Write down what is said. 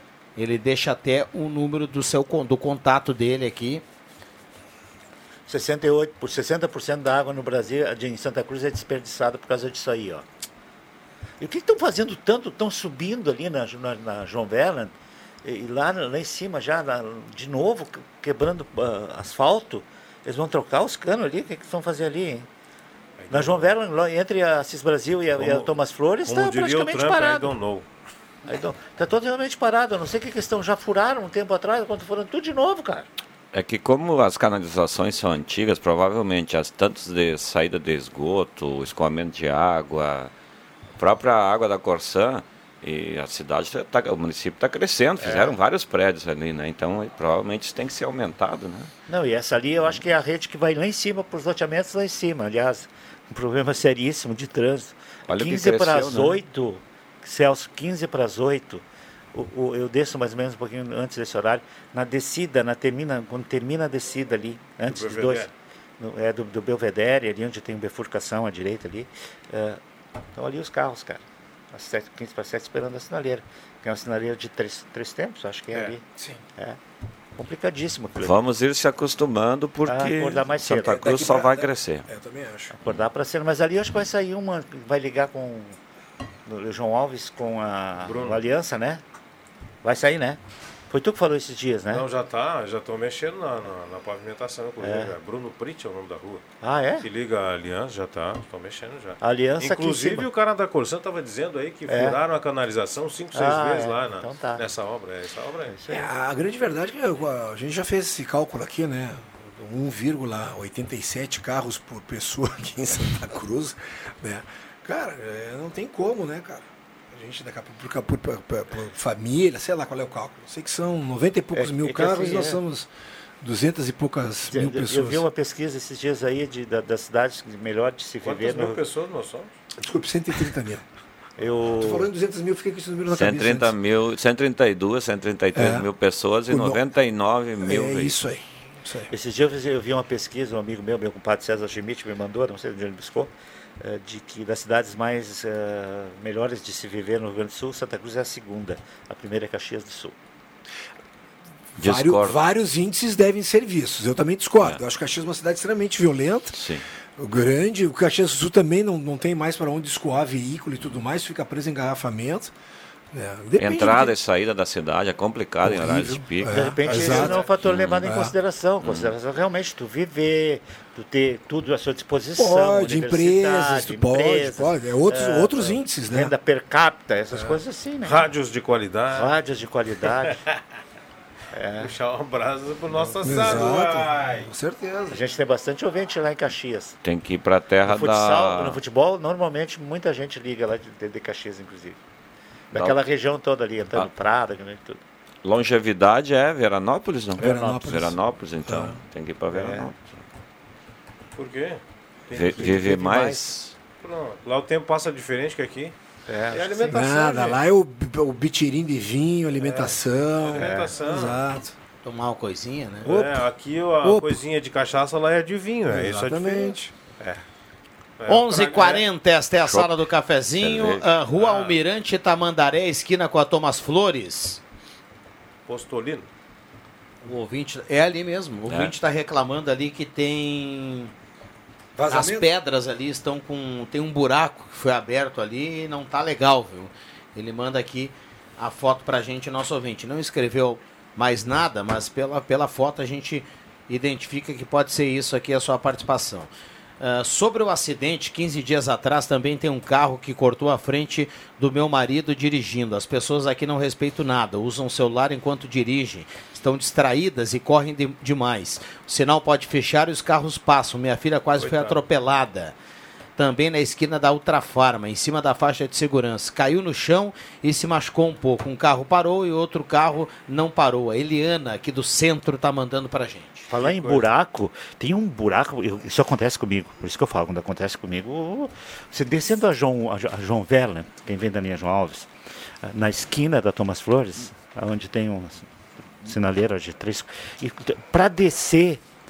Ele deixa até o número do seu do contato dele aqui. 68, por 60% da água no Brasil, em Santa Cruz é desperdiçada por causa disso aí, ó. E o que estão fazendo tanto? Estão subindo ali na, na, na João Verland e, e lá, lá em cima já, lá, de novo, que- quebrando ah, asfalto. Eles vão trocar os canos ali? O que que estão fazendo ali, hein? Na João Verland, entre a Cis Brasil e a, e a Como- Thomas Flores, Como está praticamente Trump, I parado. don't know. Está totalmente parado. Eu não sei o que que estão. Já furaram um tempo atrás, quando foram tudo de novo, cara. É que como as canalizações são antigas, provavelmente as tantos de saída de esgoto, escoamento de água, própria água da Corsã e a cidade, tá, o município está crescendo, fizeram vários prédios ali, né? Então provavelmente isso tem que ser aumentado, né? Não, e essa ali eu acho que é a rede que vai lá em cima, para os loteamentos lá em cima. Aliás, um problema seríssimo de trânsito. Olha o que 15 para as né? 8, Celso, 15 para as 8. O, o- eu desço mais ou menos um pouquinho antes desse horário. Na descida, na termina, quando termina a descida ali, antes dos dois. Belvedere. no- é do, do Belvedere, ali onde tem bifurcação à direita ali. é, estão ali os carros, cara. Às 7, 15 para 7 esperando a sinaleira. Que é uma sinaleira de três, três tempos, acho que é, É, ali. sim. É. Complicadíssimo. Vamos ir se acostumando porque Ah, acordar mais cedo. Santa Cruz Daqui só pra- vai crescer. Eu também acho. Acordar para cena, mas ali eu acho que vai sair uma, vai ligar com o João Alves com a, Bruno. a Aliança, né? Vai sair, né? Foi tu que falou esses dias, né? Não, já tá, já estão mexendo na, na, na pavimentação, inclusive. É. É. Bruno Prit é o nome da rua. Ah, é? Que liga a aliança, já tá, estão mexendo já. A aliança aqui em Inclusive cima. o cara da Corsã estava dizendo aí que É. furaram a canalização cinco, seis Ah, vezes é. lá na, Então tá. nessa obra. É, essa obra é. É, a grande verdade é que a gente já fez esse cálculo aqui, né? 1,87 carros por pessoa aqui em Santa Cruz, né? Cara, é, não tem como, né, cara? A gente daqui a pouco, por, por, por- por família, sei lá qual é o cálculo. Sei que são 90 e poucos É, mil é carros assim, e nós é. somos 200 e poucas Eu, mil eu pessoas. vi uma pesquisa esses dias aí de, da, das cidades melhor de se Quantas viver. mil no- pessoas nós somos? Desculpe, 130 mil. Eu... Tu falou em 200 mil, fiquei com esse número na cabeça. 130 antes. mil, 132, 133 É. mil pessoas e O no- 99 mil É veículos. isso aí. Isso aí. Esses dias eu vi- eu uma pesquisa, um amigo meu, meu compadre César Schmidt, me mandou, não sei de onde ele buscou, de que das cidades mais eh, melhores de se viver no Rio Grande do Sul, Santa Cruz é a segunda. A primeira é Caxias do Sul. Vários, Discordo. vários índices devem ser vistos. Eu também discordo. Eu acho que Caxias é uma cidade extremamente violenta. Sim. grande. O Caxias do Sul também não, não tem mais para onde escoar veículo e tudo mais, fica preso em engarrafamento. É, Entrada do e saída da cidade é complicado em horários de pico. É, De repente, esse exato. não é um fator levado em É. consideração. Consideração realmente tu viver, tu ter tudo à sua disposição. Pode, empresas, tu pode, empresas, pode. É outros- eh, outros índices, né? Renda per capita, essas coisas assim, né? Rádios de qualidade. Rádios de qualidade. É. Puxar uma brasa pro nosso assado. Com certeza. A gente tem bastante ouvinte lá em Caxias. Tem que ir para a terra No futsal, da. no futebol, normalmente muita gente liga lá de, de- de Caxias, inclusive. Daquela região toda ali, Antônio Ah. Prada, né, tudo. Longevidade é Veranópolis, não? Veranópolis. Veranópolis, então. Ah. Tem que ir para Veranópolis. Por quê? Tem Vi- que- vive vive mais. Pronto. Lá o tempo passa diferente que aqui. É, É alimentação. Nada, gente. lá é o, o bitirim de vinho, alimentação. Alimentação. Exato. Tomar uma coisinha, né? É, aqui a Opa. coisinha de cachaça lá é de vinho, é isso é Exatamente. diferente. É. É, 11h40, esta é a sala do cafezinho. Ah, Rua Ah. Almirante Tamandaré, esquina com a Thomas Flores. Postolino. O ouvinte, é ali mesmo. O É. ouvinte está reclamando ali que tem. As Vazamento? pedras ali estão com. Tem um buraco que foi aberto ali e não tá legal, viu? Ele manda aqui a foto pra gente, nosso ouvinte. Não escreveu mais nada, mas pela, pela foto a gente identifica que pode ser isso aqui a sua participação. Ah, sobre o acidente, 15 dias atrás também tem um carro que cortou a frente do meu marido dirigindo. As pessoas aqui não respeitam nada, usam o celular enquanto dirigem, estão distraídas e correm de- demais. O sinal pode fechar e os carros passam. Minha filha quase foi Coitado. atropelada. Também na esquina da Ultrafarma, em cima da faixa de segurança. Caiu no chão e se machucou um pouco. Um carro parou e outro carro não parou. A Eliana, aqui do centro, tá mandando pra gente. Falar em buraco, tem um buraco, eu- isso acontece comigo, por isso que eu falo, quando acontece comigo, você descendo a João, a Jo- a João Vela, quem vem da linha João Alves, ah, na esquina da Thomas Flores, onde tem um sinaleiro de três, para descer,